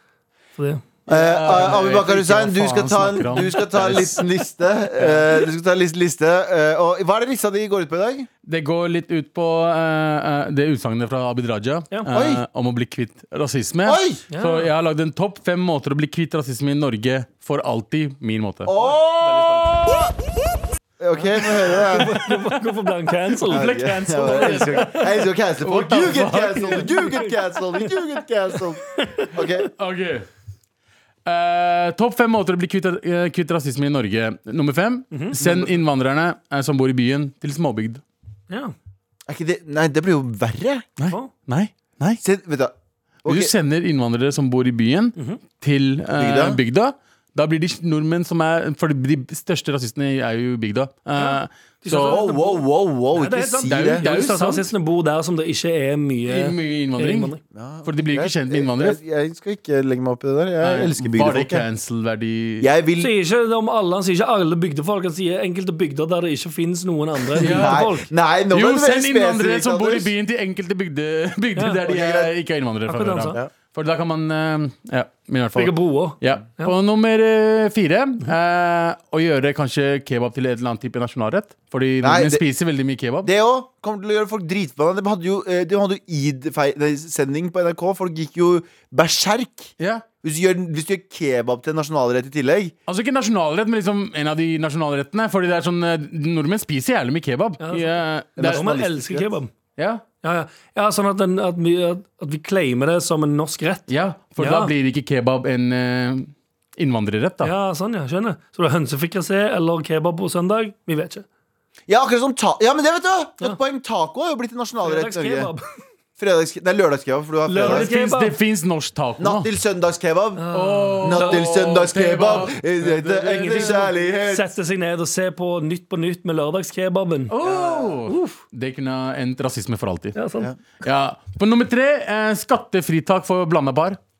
Fordi Eh, eh, Abu jeg vet Bakar ikke Hussein, du hva faen skal han ta en, snakker om. du skal ta en liten liste. eh, du skal ta en liten liste eh, og Hva er det lista di går ut på i dag? Det går litt ut på eh, eh, det utsagnet fra Abid Raja Ja. eh, Oi. om å bli kvitt rasisme. Oi! Så jeg har lagd en topp fem måter å bli kvitt rasisme i Norge for alltid. Min måte. Ok, få høre det. Hvorfor ble han cancelled? Ble Jeg cancelled. elsker å- jeg elsker å cancel folk. You get cancelled! You get cancelled! You get cancelled! Ok, Ok Eh, Topp fem måter å bli kvitt, eh, kvitt rasisme i Norge. Nummer fem. Mhm. Send innvandrerne eh, som bor i byen, til småbygd. Ja. er ikke det Nei, det blir jo verre. Nei. Hva? Nei. Nei. Se, vet du, hva. Ok, Mhm. Du sender innvandrere som bor i byen, til eh, Bygda? bygda. Da blir de nordmenn som er For de største rasistene er jo i bygda. Eh, så sa- Wow, wow, wow, wow. det er ikke sant. si Det er jo- det. det er jo sant. Rasistene bor der som det ikke er mye, mye innvandring. For de blir jo ikke kjent med innvandrere. Eh, Jeg, jeg skal ikke legge meg opp i det der. Jeg elsker Var det bygdefolk. jeg. cancel-verdi? Jeg vil Sier ikke det om alle, han sier ikke alle bygdefolk. Han sier enkelte bygder der det ikke finnes noen andre Nei, bygdefolk. nei nå Jo, var det veldig send innvandrere spesifikt, som bor i Anders. byen til enkelte bygder, bygder Ja, der de ok, er, greit. ikke er innvandrere. Fra Akkurat før, sånn. av. For da kan man eh, Ja, men i hvert fall. Bygge broer. Ja. På nummer eh, fire eh, å gjøre kanskje kebab til et eller annet type nasjonalrett. Fordi Nei, nordmenn det- spiser veldig mye kebab. Det òg kommer til å gjøre folk dritforbanna. De hadde jo, eh, de hadde jo id-sending på NRK. Folk gikk jo berserk. Ja. Hvis du gjør, hvis du gjør kebab til en nasjonalrett i tillegg Altså ikke nasjonalrett, men liksom en av de nasjonalrettene. Fordi det er sånn, eh, nordmenn spiser jævlig mye kebab. Ja, Ja, det er, sånn- Nordmenn elsker kebab. ja, Ja, ja. ja sånn at, den, at, vi, at, at vi claimer det som en norsk rett. ja, for Ja. da blir ikke kebab en eh, innvandrerrett, da. Ja, sånn, ja. Skjønner. Så det er hønsefrikassé eller kebab på søndag? Vi vet ikke. Ja, akkurat som ta Ja, men det vet du! Et poeng. Taco har jo blitt en nasjonalrett i Norge. Fredagskebab. Fredags, det er lørdagskebab, for du har Det fredag. Lørdags- fins- Det fins norsk taco nå. Natt til søndagskebab. Natt til kebab. søndagskebab. Eh, Det er ingen kjærlighet. Sette seg ned og se på Nytt på Nytt med lørdagskebaben. Åh, Det kunne ha endt rasisme for alltid. Ja, sånn. sant. Ja. På nummer tre eh, skattefritak for blanda par.